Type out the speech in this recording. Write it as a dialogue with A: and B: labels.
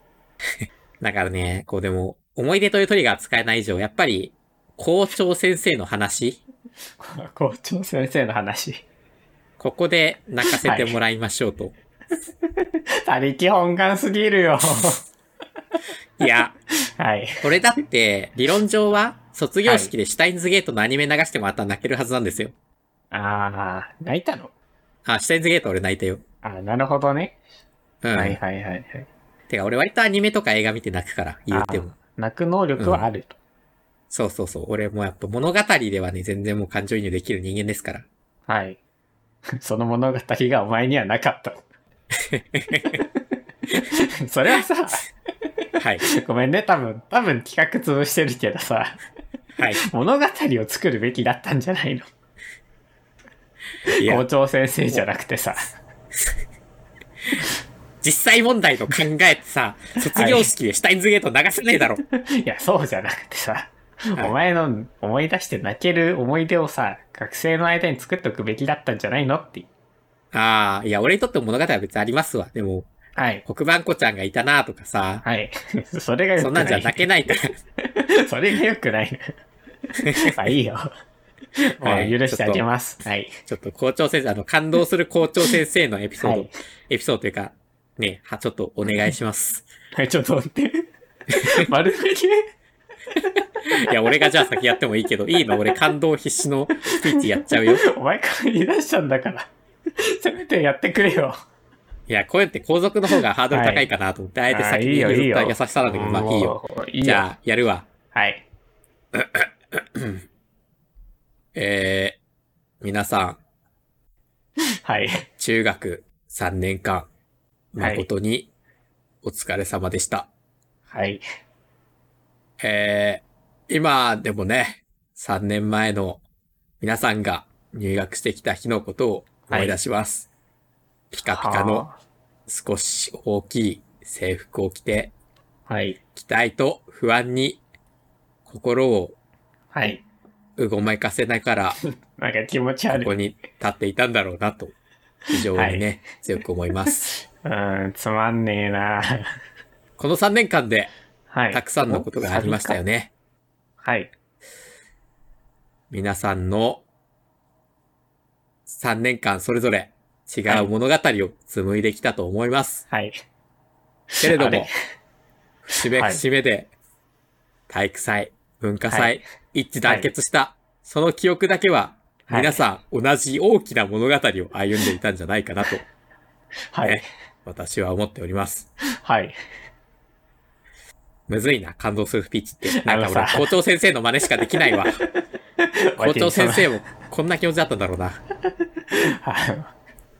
A: だからね、こうでも、思い出というトリガー使えない以上、やっぱり、校長先生の話、
B: 校長先生の話。
A: ここで泣かせてもらいましょうと。
B: 他力本願すぎるよ。
A: い、や、
B: はい。
A: これだって、理論上は、卒業式でシュタインズゲートのアニメ流してもらったら泣けるはずなんですよ。
B: あー、泣いたの
A: あ、シュタインズゲート俺泣いたよ。
B: あー、なるほどね。
A: うん。
B: はいはいはいはい。
A: てか、俺割とアニメとか映画見て泣くから、言うても。
B: 泣く能力はあると。
A: そうそうそう。俺もやっぱ物語ではね、全然もう感情移入できる人間ですから。
B: はい。その物語がお前にはな かった。それはさ、
A: はい。
B: ごめんね、多分、多分企画潰してるけどさ、
A: はい。
B: 物語を作るべきだったんじゃないの
A: いや
B: 校、長先生じゃなく てさ、
A: 実際問題と考えてさ、卒業式でシュタインズゲート流せねえだろ。
B: いや、そうじゃなくてさ、
A: はい
B: お前の思い出して泣ける思い出をさ、学生の間に作っておくべきだったんじゃないのって。
A: ああ、いや、俺にとっても物語は別にありますわ。でも、
B: はい。
A: 黒板子ちゃんがいたなとかさ、
B: はい。 それがよ
A: そ
B: く
A: ん
B: な。
A: ないんじゃ泣けないから。
B: それがよ くないの。まあいいよ。
A: はい
B: もう許してあげます。はい。
A: ちょっと校長先生、あの、感動する校長先生のエピソード、
B: はい
A: エピソードというか、ね、は、ちょっとお願いします。
B: はい、ちょっと 待って。丸投げ
A: いや、俺がじゃあ先やってもいいけど、いいの俺感動必死のスピーチやっちゃうよ。
B: お前から言い出したんだから。せめてやってくれよ。
A: いや、こうやって皇族の方がハードル高いかなと思って、あえて
B: あ
A: 先
B: いい
A: に
B: よ、いい
A: 言っ
B: よ。
A: た優しさなんだけど、まあいいよ。
B: もう。いい
A: じ
B: よ。
A: ゃあ、やるわ。
B: はい。
A: えー、皆さん、
B: はい。
A: 中学3年間、
B: はい
A: 誠にお疲れ様でした。
B: はい。
A: えー、今でもね、3年前の皆さんが入学してきた日のことを思い出します。ピカピカの
B: は
A: 少し大きい制服を着て、
B: あ。はい。
A: 期待と不安に心を
B: はい。
A: うごめかせながら、
B: なんか気持ち
A: こ
B: 悪い。
A: こに立っていたんだろうなと、非常にね、
B: は
A: 強く思います。
B: うん、つまんねえな。
A: この3年間で、
B: はい。
A: たくさんのことがありましたよ
B: ね。
A: ね。
B: はい。
A: 皆さんの3年間それぞれ違う物語を紡いできたと思います。
B: はい。
A: けれど
B: あれ
A: も、節目
B: はい
A: 節目で体育祭、文化祭、
B: はい
A: 一致団結した、その記憶だけは、
B: はい
A: 皆さん同じ大きな物語を歩んでいたんじゃないかなと、
B: はい
A: ね。私は思っております。
B: はい。
A: むずいな、感動するスピーチって。なん
B: あ
A: か
B: の
A: 俺
B: さ、
A: 校長先生の真似しかでき ないわ。校長先生もこんな気持ちだったんだろうな。
B: あの